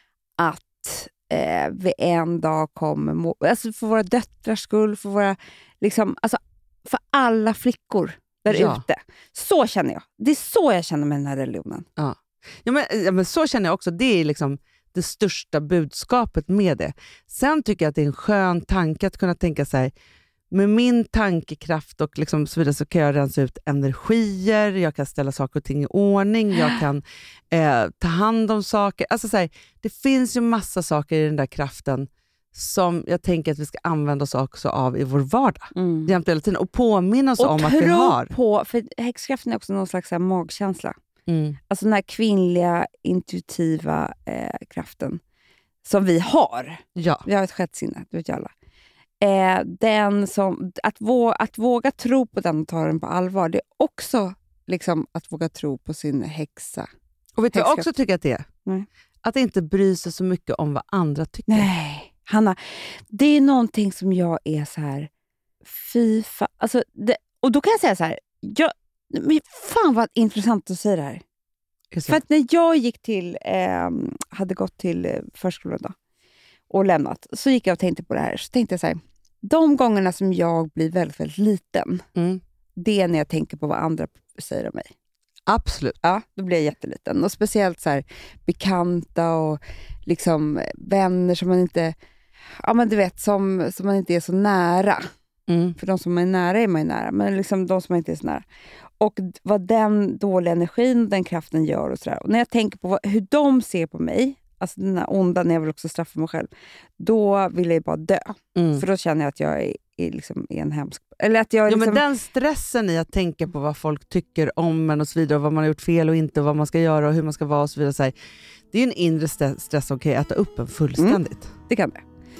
att eh, vi en dag kommer må... Alltså för våra döttrars skull, för våra... Liksom, alltså för alla flickor där Ja. ute. Så känner jag. Det är så jag känner med den här religionen. Ja, men, eh, ja, men så känner jag också. Det är liksom det största budskapet med det. Sen tycker jag att det är en skön tanke att kunna tänka så här, med min tankekraft och liksom så vidare så kan jag rensa ut energier, jag kan ställa saker och ting i ordning, jag kan eh, ta hand om saker. Alltså så här, det finns ju massa saker i den där kraften som jag tänker att vi ska använda oss också av i vår vardag jämt och hela tiden och påminna oss om och att vi tro har. på, för häxkraften är också någon slags så här magkänsla. Mm. Alltså den här kvinnliga intuitiva eh, kraften som vi har. Ja. Vi har ett sjätte sinne, det vet ju alla. Eh, den som, att, vå, att våga tro på den och ta den på allvar, det är också liksom att våga tro på sin häxa. Och vet du vad jag Häxkraft. också tycker att det är? Nej. Att inte bry sig så mycket om vad andra tycker. Nej, Hanna. Det är någonting som jag är så här... Fy fan. Alltså, det, och då kan jag säga så här. Jag, men fan vad intressant att säga det här. Just För det. att när jag gick till, ehm, hade gått till eh, förskolan då, och lämnat, så gick jag och tänkte på det här. Så tänkte jag så här, de gångerna som jag blir väldigt, väldigt liten, Mm. det är när jag tänker på vad andra säger om mig. Absolut. Ja, då blir jag jätteliten. Och speciellt så här, bekanta och liksom eh, vänner som man inte Ja, men du vet, som, som man inte är så nära. Mm. För de som är nära är man ju nära, men liksom de som man inte är så nära. Och d- vad den dåliga energin och den kraften gör och sådär. Och när jag tänker på vad, hur de ser på mig, alltså den här onda, när jag vill också straffa mig själv, då vill jag ju bara dö. Mm. För då känner jag att jag är, är, liksom, är en hemsk... Eller att jag är Ja, liksom, men den stressen i att tänka på vad folk tycker om en och så vidare, och vad man har gjort fel och inte, och vad man ska göra och hur man ska vara och så vidare. Så här, det är ju en inre st- stress som kan äta upp en fullständigt. det kan det.